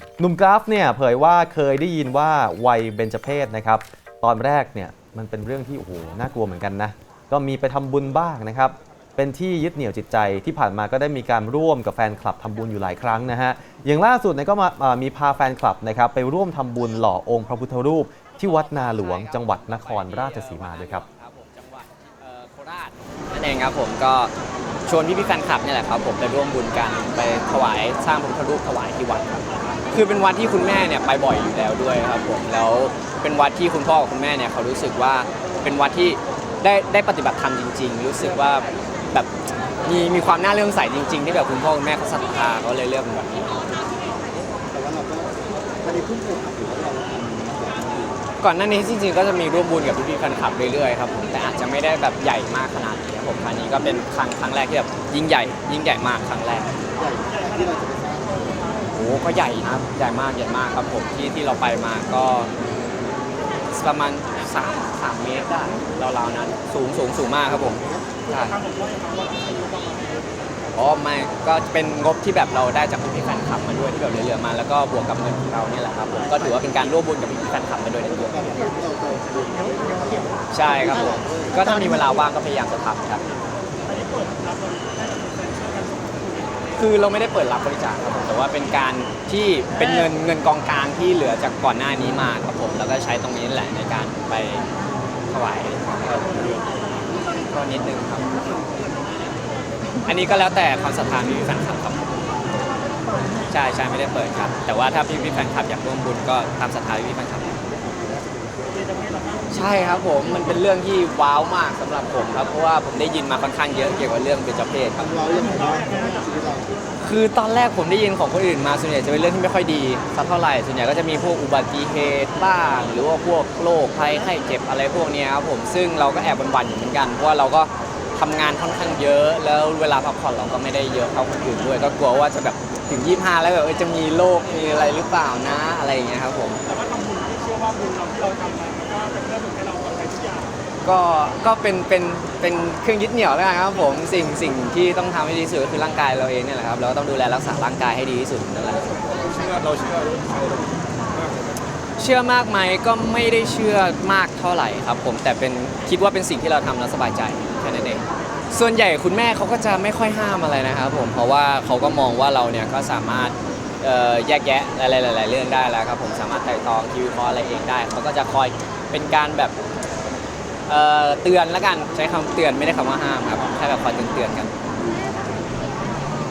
หนุ่มกราฟเนี่ยเผยว่าเคยได้ยินว่าวัยเบญจเพศนะครับตอนแรกเนี่ยมันเป็นเรื่องที่โอ้โหน่ากลัวเหมือนกันนะก็มีไปทำบุญบ้างนะครับเป็นที่ยึดเหนี่ยวจิตใจที่ผ่านมาก็ได้มีการร่วมกับแฟนคลับทำบุญอยู่หลายครั้งนะฮะอย่างล่าสุดเนี่ยก็มามีพาแฟนคลับนะครับไปร่วมทำบุญหล่อองค์พระพุทธรูป ที่วัดนาหลวงจังหวัดนครราชสีมาด้วยครับ ผมจังหวัดเอ่อโคราชนั่นเองครับผมก็ชวนพี่พี่ๆแฟนคลับเนี่ยแหละครับผมไปร่วมบุญกันไปถวายสร้างพระพุทธรูปถวายที่วัดครับคือเป็นวัดที่คุณแม่เนี่ยไปบ่อยอยู่แล้วด้วยครับผมแล้วเป็นวัดที่คุณพ่อกับคุณแม่เนี่ยเขารู้สึกว่าเป็นวัดที่ได้ได้ปฏิบัติธรรมจริง ๆ รู้สึกว่าแบบมีมีความน่าเลื่อมใสจริง ๆ ที่แบบคุณพ่อคุณแม่เขาศรัทธาเขาเลยเลือกเป็นแบบนี้ แต่ว่าเราก็ไม่ได้ทุ่มเทกับหรือว่าเราทำ ก่อนหน้านี้จริงๆก็จะมีร่วมบุญกับพี่ๆแฟนคลับเรื่อยๆครับผมแต่อาจจะไม่ได้แบบใหญ่มากขนาดนี้ครับผมครั้งนี้ก็เป็นครั้งครั้งแรกที่แบบยิ่งใหญ่ ยิ่งใหญ่มากครั้งแรกใหญ่ที่เราจะไปสร้างโอ้โหก็ใหญ่นะใหญ่มากใหญ่มากครับผมที่ที่เราไปมาก็ประมาณ3 3เมตรได้ราวๆนั้น สูงสูงสูงมากครับผมใช่ อ๋อไม่ก็เป็นงบที่แบบเราได้จากพี่ๆแฟนคลับมาด้วยที่แบบเหลือๆมาแล้วก็บวกกับเงินของเราเนี่ยแหละครับผมก็ถือว่าเป็นการร่วมบุญกับพี่ๆแฟนคลับมาด้วยในตัวการที่เราโตขึ้นใช่ครับผมก็ถ้ามีเวลาว่างก็พยายามจะทำครับ คือเราไม่ได้เปิดรับบริจาคครับผมแต่ว่าเป็นการที่เป็นเงินเงินกองกลางที่เหลือจากก่อนหน้านี้มาครับผมแล้วก็ใช้ตรงนี้แหละในการไปถวายเอ่อก็นิดนึงครับ อันนี้ก็แล้วแต่ความศรัทธาพี่แฟนคลับครับใช่ใช่ไม่ได้เปิดครับ แต่ว่าถ้าพี่ๆแฟนคลับอยากร่วมบุญก็ตามศรัทธาพี่แฟนคลับใช่ครับผมมันเป็นเรื่องที่ว้าวมากสำหรับผมครับเพราะว่าผมได้ยินมาค่อนข้างเยอะเกี่ยวกับเรื่องเบญจเพศครับ เรายังไงบ้างเราคือตอนแรกผมได้ยินของคนอื่นมาส่วนใหญ่จะเป็นเรื่องที่ไม่ค่อยดีสักเท่าไหร่ส่วนใหญ่ก็จะมีพวกอุบัติเหตุบ้าง หรือว่าพวกโรคภัยไข้เจ็บอะไรพวกเนี้ยครับผมซึ่งเราก็แอบหวันๆอยู่เหมือนกันเพราะว่าเราก็ ทำงานค่อนข้างเยอะ แล้วเวลาพักผ่อนเราก็ไม่ได้เยอะเท่าคนอื่นด้วย ก็กลัวว่าจะแบบถึง 25 แล้วแบบเออจะมีโรคมีอะไรหรือเปล่านะอะไรอย่างเงี้ยครับผม แต่ว่าทำบุญเชื่อว่าบุญเราที่เราทำมามันก็เป็นเรื่องให้เราปลอดภัยทุกอย่างก็ก็เป็นเป็นเป็นเครื่องยึดเหนี่ยวแล้วกันครับผมสิ่งสิ่งที่ต้องทำให้ดีที่สุดก็คือร่างกายเราเองเนี่ยแหละครับเราก็ต้องดูแลรักษาร่างกายให้ดีที่สุดนั่นแหละเชื่อเราเชื่อใครเรา เชื่อมากไหมก็ไม่ได้เชื่อมากเท่าไหร่ครับผมแต่เป็นคิดว่าเป็นสิ่งที่เราทำแล้วสบายใจแค่นั้นเองส่วนใหญ่คุณแม่เขาก็จะไม่ค่อยห้ามอะไรนะครับผมเพราะว่าเขาก็มองว่าเราเนี่ยก็สามารถแยกแยะอะไรหลาย ๆ เรื่องได้แล้วครับผมสามารถไต่ตองคิวคราะห์อะไรเองได้เขาก็จะคอยเป็นการแบบเตือนล้วกันใช้คำเตือนไม่ได้คำว่าห้ามครับแค่แบบคอยเตือนเตือนๆกัน